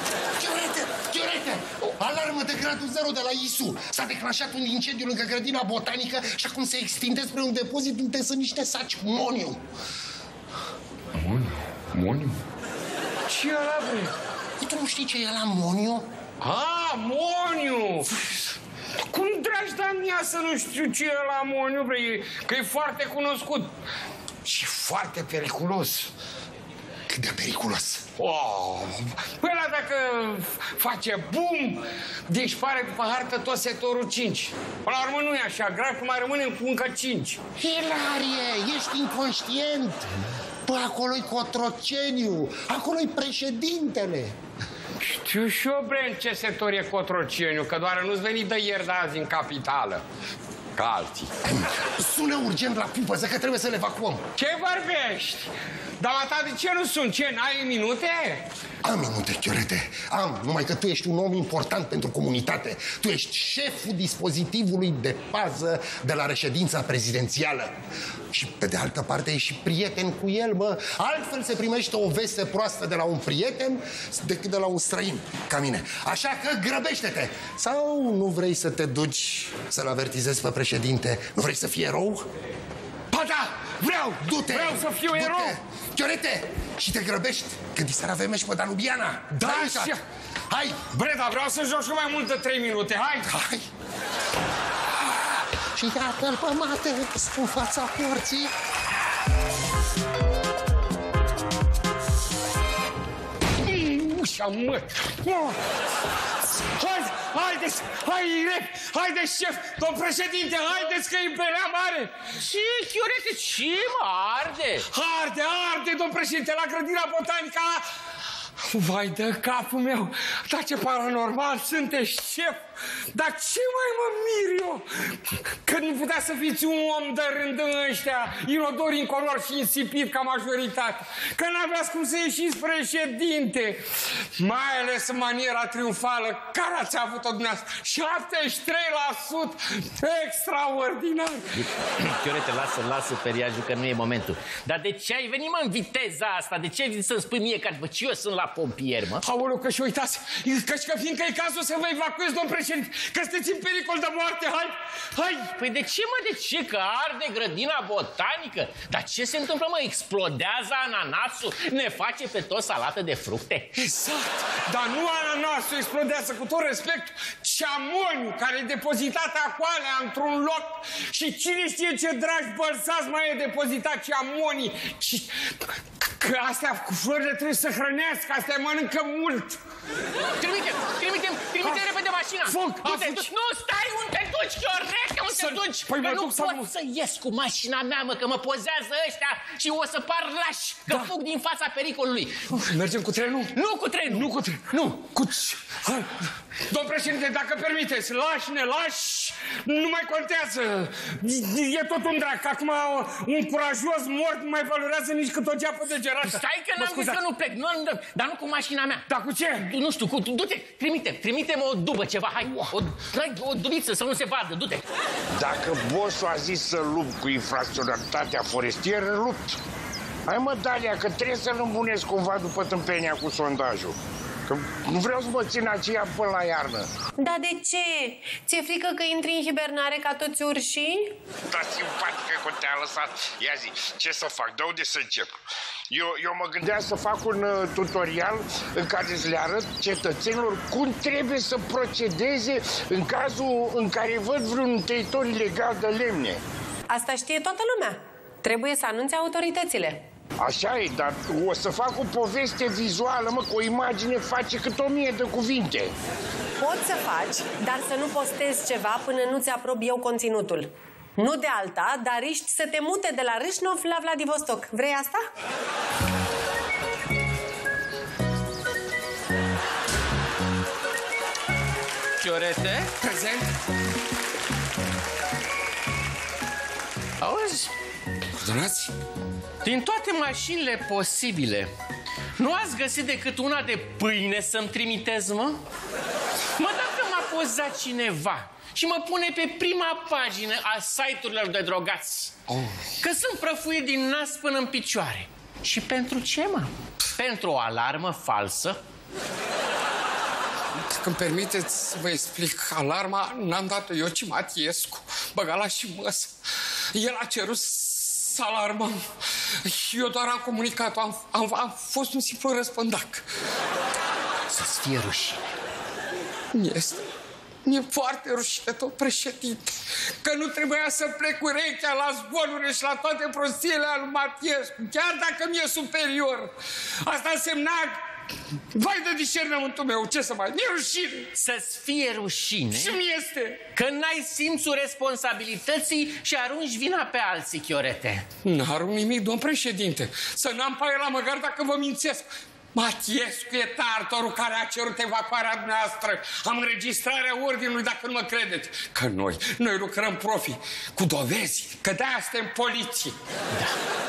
Chiorete, Chiorete! Alarmă de gradul 0 de la ISU. S-a declanșat un incendiu lângă grădina botanică și acum se extinde spre un depozit unde sunt niște saci cu moniu. Moniu? Moniu? Ce e ăla, bre? Păi Tu nu știi ce e la moniu? A, Moniu! Cum dragi de mea să nu știu ce e la Moniu, bre? E- Că e foarte cunoscut. Și foarte periculos. Cât de periculos. Oh, păi ăla dacă face bum, dispare după hartă tot sectorul 5. Până la urmă nu e așa grav, că mai rămânem cu încă 5. Hilarie, ești inconștient. Bă, acolo-i Cotroceniu, acolo-i președintele. Știu și eu, bre, în ce sector e Cotroceniu, că doar nu-ți veni de ieri de azi în capitală. Ca alții. Sună urgent la pupăză că trebuie să le evacuăm. Ce vorbești? Dar ta de ce nu sunt? Ce, n-ai minute? Am minute, Chiorete, am, numai că tu ești un om important pentru comunitate. Tu ești șeful dispozitivului de pază de la reședința prezidențială. Și pe de altă parte ești și prieten cu el, mă. Altfel se primește o veste proastă de la un prieten decât de la un străin, ca mine. Așa că grăbește-te! Sau nu vrei să te duci să-l avertizezi pe președinte? Nu vrei să fii erou? Ba da, vreau! Du-te! Vreau să fiu Du-te! erou! Chiorete! Și te grăbești când i seara avem pe Danubiana. Da, Hai, și... Hai! Bre, dar vreau să joc și mai mult de 3 minute, hai! Hai! Și iată-l pe Matex în fața porții. Ușa, mă! Hai, haideți, hai, rep, haideți, șef, domn președinte, haideți că e pelea mare! Ce, Chiorete, ce mă arde? Arde, arde, domn președinte, la grădina botanică! Vai de capul meu, dar ce paranormal sunteți, șef! Dar ce mai mă mir eu? Că nu putea să fiți un om de rând în ăștia, inodor, incolor și insipid ca majoritate. Că n-aveați cum să ieșiți președinte. Mai ales în maniera triumfală care ați avut-o dumneavoastră. 73% extraordinar. Chiorete, lasă, lasă periajul că nu e momentul. Dar de ce ai venit, mă, în viteza asta? De ce vii să-mi spui mie că după ce eu sunt la pompier, mă? Aoleu, că și uitați, că, că fiindcă e cazul să vă evacuez, domn președinte, că sunteți în pericol de moarte, hai, hai! Păi de ce, mă, de ce? Că arde grădina botanică? Dar ce se întâmplă, mă? Explodează ananasul? Ne face pe toți salată de fructe? Exact, dar nu ananasul explodează, cu tot respect, ci amoniu, care e depozitat acoalea într-un loc și cine știe ce dragi bălsați mai e depozitat ce amonii, și că astea cu florile trebuie să hrănească, astea mănâncă mult. Trimite, trimite, trimite repede mașina! Foc, Nu, a te fost- duci, nu, stai, unde te duci, Chiorete, unde te Să- duci? Păi că mă nu duc să pot nu- să ies cu mașina mea, mă, că mă pozează ăștia și o să par lași, că Da. fug din fața pericolului. Mergem cu trenul? Nu cu trenul! Nu cu trenul. Nu! Cu... Hai. Domn președinte, dacă permiteți, lași, ne lași, nu mai contează. E tot un drac. Acum un curajos mort nu mai valorează nici cât o geapă de gerată. Stai că Mă n-am zis scuzați. că nu plec, nu, nu, dar nu cu mașina mea. Dar cu ce? Nu știu, cu, du-te, trimite, trimite-mă o dubă ceva, hai, o, trag o dubiță să nu se vadă, du-te. Dacă bossul a zis să lupt cu infracționalitatea forestieră, lupt. Hai mă, Dalia, că trebuie să-l îmbunesc cumva după tâmpenia cu sondajul. Că nu vreau să mă țin aceea până la iarnă. Dar de ce? Ți-e frică că intri în hibernare ca toți urșii? Dar simpatică că te-a lăsat. Ia zi, ce să fac? De unde să încep? Eu, eu mă gândeam să fac un uh, tutorial în care să le arăt cetățenilor cum trebuie să procedeze în cazul în care văd vreun tăitor ilegal de lemne. Asta știe toată lumea. Trebuie să anunțe autoritățile. Așa e, dar o să fac o poveste vizuală, mă, cu o imagine face cât o mie de cuvinte. Poți să faci, dar să nu postezi ceva până nu ți aprob eu conținutul. Nu de alta, dar riști să te mute de la Râșnov la Vladivostok. Vrei asta? Chiorete? Prezent? Auzi, Ordonați? din toate mașinile posibile, nu ați găsit decât una de pâine să-mi trimiteți, mă? Mă, dacă m-a pozat cineva și mă pune pe prima pagină a site-urilor de drogați. Oh. Că sunt prăfuit din nas până în picioare. Și pentru ce, mă? Pentru o alarmă falsă? Când permiteți să vă explic, alarma n-am dat-o eu, ci Matiescu. Băgala și măsă. El a cerut să alarmăm. Eu doar am comunicat am, am, am fost un simplu răspândac. Să-ți fie rușine. Este. Mi-e foarte rușine, tot președinte, că nu trebuia să plec urechea la zbonurile și la toate prostiile al Matiescu, chiar dacă mi-e superior. Asta însemna Vai de discernământul meu, ce să mai... Mi-e rușine! Să-ți fie rușine... Și mi este! Că n-ai simțul responsabilității și arunci vina pe alții, Chiorete. N-arunc nimic, domn președinte. Să n-am paie la măcar dacă vă mințesc. Matiescu e tartorul care a cerut evacuarea noastră. Am înregistrarea ordinului, dacă nu mă credeți. Că noi, noi lucrăm profi, cu dovezi, că de-aia suntem poliție. Da.